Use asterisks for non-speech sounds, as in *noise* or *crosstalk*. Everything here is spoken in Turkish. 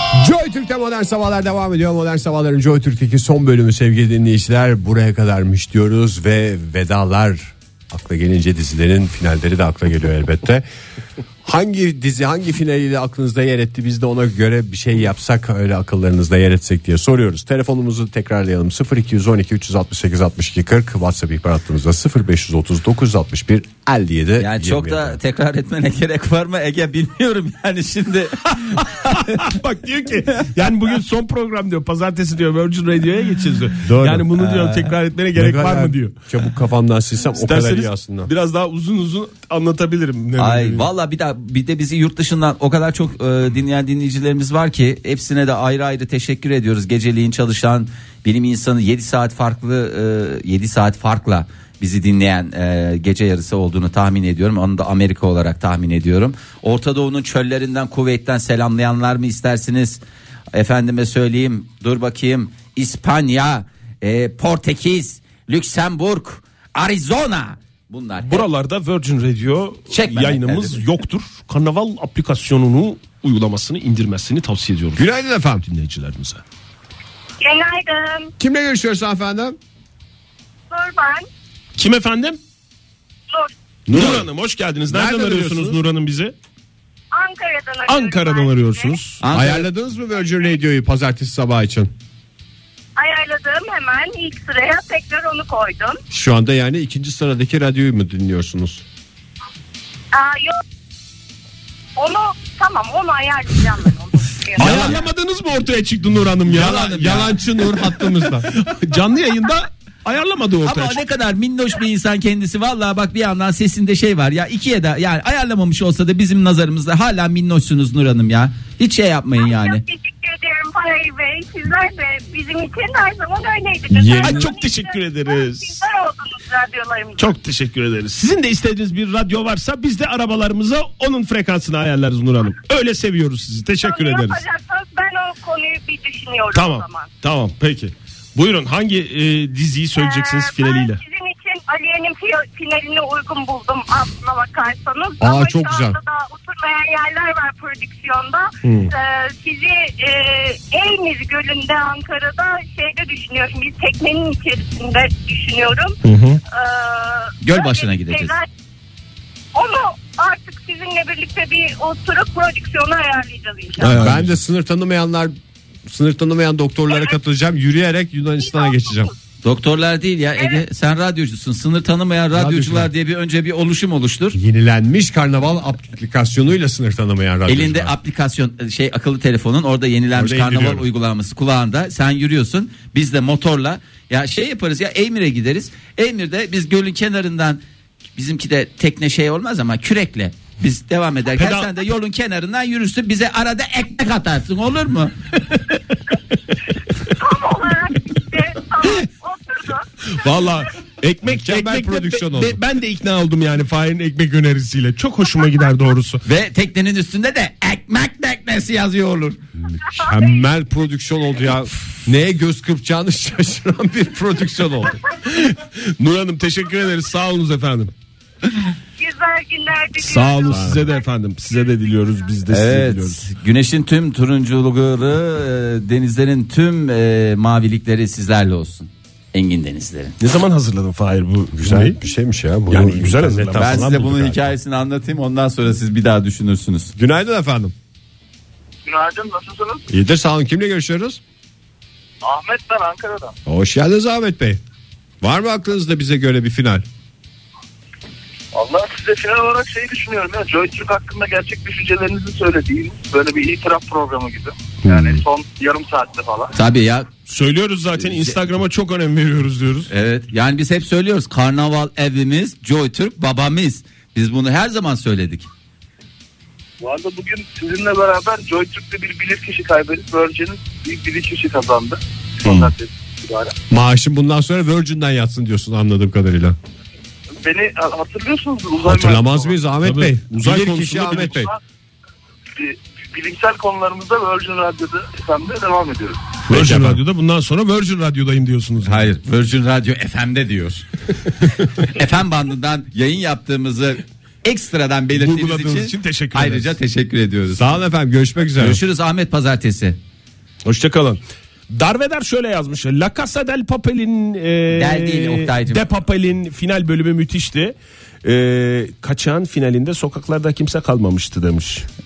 Joy Türk'te modern sabahlar devam ediyor. Modern sabahların Joy Türk'teki son bölümü sevgili dinleyiciler. Buraya kadarmış diyoruz ve vedalar akla gelince dizilerin finalleri de akla geliyor elbette. Hangi dizi hangi finaliyle aklınızda yer etti biz de ona göre bir şey yapsak öyle akıllarınızda yer etsek diye soruyoruz. Telefonumuzu tekrarlayalım 0212 368 62 40 WhatsApp ihbar hattımızda 0530 961 57 Yani çok 27. da tekrar etmene gerek var mı Ege bilmiyorum yani şimdi. Bak diyor ki yani bugün son program diyor. Pazartesi diyor Virgin Radio'ya geçeceğiz diyor. Doğru. Ee, Yani bunu diyor tekrar etmene Ne gerek var kadar mı diyor. Çabuk kafamdan silsem o kadar iyi Derseniz aslında. biraz daha uzun uzun anlatabilirim. Ne Ay dediğini. valla bir de bir de bizi yurt dışından o kadar çok e, dinleyen dinleyicilerimiz var ki hepsine de ayrı ayrı teşekkür ediyoruz. Geceliğin çalışan bilim insanı 7 saat farklı e, 7 saat farkla bizi dinleyen e, gece yarısı olduğunu tahmin ediyorum. Onu da Amerika olarak tahmin ediyorum. Orta Doğu'nun çöllerinden Kuveyt'ten selamlayanlar mı istersiniz? Efendime söyleyeyim. Dur bakayım. İspanya, e, Portekiz, Lüksemburg, Arizona. Bunlar hep- Buralarda Virgin Radio Çekmemektedir. yayınımız yoktur. Karnaval aplikasyonunu uygulamasını indirmesini tavsiye ediyoruz Günaydın efendim. dinleyicilerimize. Günaydın. Kimle görüşüyoruz efendim? Dur ben. Kim efendim? Dur. Nur Hanım hoş geldiniz. Nereden, Nereden arıyorsunuz arıyorsunuz? Nur Hanım bizi? Ankara'dan arıyorum. ben Ankara'dan sizi. arıyorsunuz. Ankara- Ayarladınız mı Virgin Radio'yu pazartesi sabahı için? Ayarladığım hemen ilk sıraya tekrar onu koydum. Şu anda yani ikinci sıradaki radyoyu mu dinliyorsunuz? Aa, yok. Onu tamam onu ayarlayacağım ben *laughs* onu. Ayarlamadınız mı ortaya çıktı Nur Hanım ya? Yalan- yalancı Nur hattımızda. *laughs* Canlı yayında ayarlamadı ortaya Ama çıktı. ne kadar minnoş bir insan kendisi. Vallahi bak bir yandan sesinde şey var ya. ikiye de yani ayarlamamış olsa da bizim nazarımızda hala minnoşsunuz Nur Hanım ya. Hiç şey yapmayın yani. Çok teşekkür ederim Fahir Bey. Sizler de bizim için her zaman öyleydiniz. Yemin- Her zaman Ay, çok için teşekkür ederiz. Sizler oldunuz radyolarımızda. Çok teşekkür ederiz. Sizin de istediğiniz bir radyo varsa biz de arabalarımıza onun frekansını ayarlarız Nur Hanım. Öyle seviyoruz sizi. Teşekkür Onu ederiz. yapacaksanız Ben o konuyu bir düşünüyorum o Tamam. zaman. Tamam peki. Buyurun hangi e, diziyi söyleyeceksiniz Ee, finaliyle? Ben sizin için Aliye'nin fi- finaline uygun buldum aslına bakarsanız. Aa, Ama çok şu güzel. anda da oturmayan yerler var prodüksiyonda. Ee, sizi e, Eğniz Gölü'nde Ankara'da şeyde düşünüyorum. Bir teknenin içerisinde düşünüyorum. Ee, Göl öyle başına bir gideceğiz. şeyler- Onu artık sizinle birlikte bir oturup prodüksiyonu ayarlayacağız inşallah. ben de sınır tanımayanlar sınır tanımayan doktorlara katılacağım. Yürüyerek Yunanistan'a geçeceğim. Doktorlar değil ya Ege. Sen radyocusun. Sınır tanımayan radyocular Radyocular. diye bir önce bir oluşum oluştur. Yenilenmiş karnaval aplikasyonuyla sınır tanımayan radyocular. Elinde aplikasyon e, şey akıllı telefonun orada yenilenmiş Orada karnaval indiriyorum. uygulaması kulağında sen yürüyorsun biz de motorla ya şey yaparız ya Emir'e gideriz Emir'de biz gölün kenarından bizimki de tekne şey olmaz ama kürekle biz devam ederken Pedal- sen de yolun kenarından yürürsün bize arada ekmek atarsın olur mu? Tam olarak işte tam oturduk. Valla E, ekmek Mükemmel ekmek prodüksiyon be- oldu. be- ben de ikna oldum yani Fahir'in ekmek önerisiyle. Çok hoşuma gider doğrusu. Ve teknenin üstünde de ekmek teknesi yazıyor olur. Mükemmel prodüksiyon oldu ya. Neye göz kırpacağını *laughs* şaşıran bir prodüksiyon oldu. Nur Hanım teşekkür ederiz. Sağ olunuz efendim. Güzel günler diliyorum. Sağ olun size de efendim. Size de diliyoruz. Biz de size diliyoruz. Evet. Güneşin tüm turunculuğu, e, denizlerin tüm e, mavilikleri sizlerle olsun. Engin denizlerin. Ne zaman hazırladın Fahir bu güzel? bir şeymiş ya. Bu Yani güzel hazırlanmış. Ben Falan size bulduk bunun herhalde. hikayesini anlatayım ondan sonra siz bir daha düşünürsünüz. Günaydın efendim. Günaydın nasılsınız? İyidir sağ olun. Kimle görüşüyoruz? Ahmet ben Ankara'dan. Hoş geldiniz Ahmet Bey. Var mı aklınızda bize göre bir final? Allah size final olarak şey düşünüyorum ya. Joy Türk hakkında gerçek düşüncelerinizi söylediğiniz böyle bir itiraf programı gibi. Hmm. Yani son yarım saatte falan. Tabii ya Söylüyoruz Ee, zaten Instagram'a çok önem veriyoruz diyoruz. evet yani biz hep söylüyoruz karnaval evimiz Joy Türk babamız. Biz bunu her zaman söyledik. Bu arada bugün sizinle beraber Joy Türk'te bir bilirkişi kaybedip Virgin'in bir bilirkişi kazandı. Son Hmm. dakika itibaren. Maaşım bundan sonra Virgin'den yatsın diyorsun anladığım kadarıyla. Beni ha- hatırlıyorsunuz mu? Uzay Hatırlamaz mühendisi mıyız Ahmet Tabii. Bey? Uzay Bilir konusunda kişi Ahmet Bey. bilir. olarak bi- Bilimsel konularımızda Virgin Radyo'da efendim devam ediyoruz. Virgin Peki efendim. Radyo'da bundan sonra Virgin Radyo'dayım diyorsunuz. Hayır *laughs* Virgin Radyo FM'de diyor. FM bandından yayın yaptığımızı ekstradan belirttiğiniz Vurguladığınız için, için teşekkür ederiz. ayrıca teşekkür ediyoruz. Sağ olun efendim görüşmek üzere. Görüşürüz Ahmet Pazartesi. Hoşçakalın. Darveder şöyle yazmış. La Casa del Papel'in e, Del değil Oktay'cım. De Papel'in final bölümü müthişti. E, kaçağın finalinde sokaklarda kimse kalmamıştı demiş.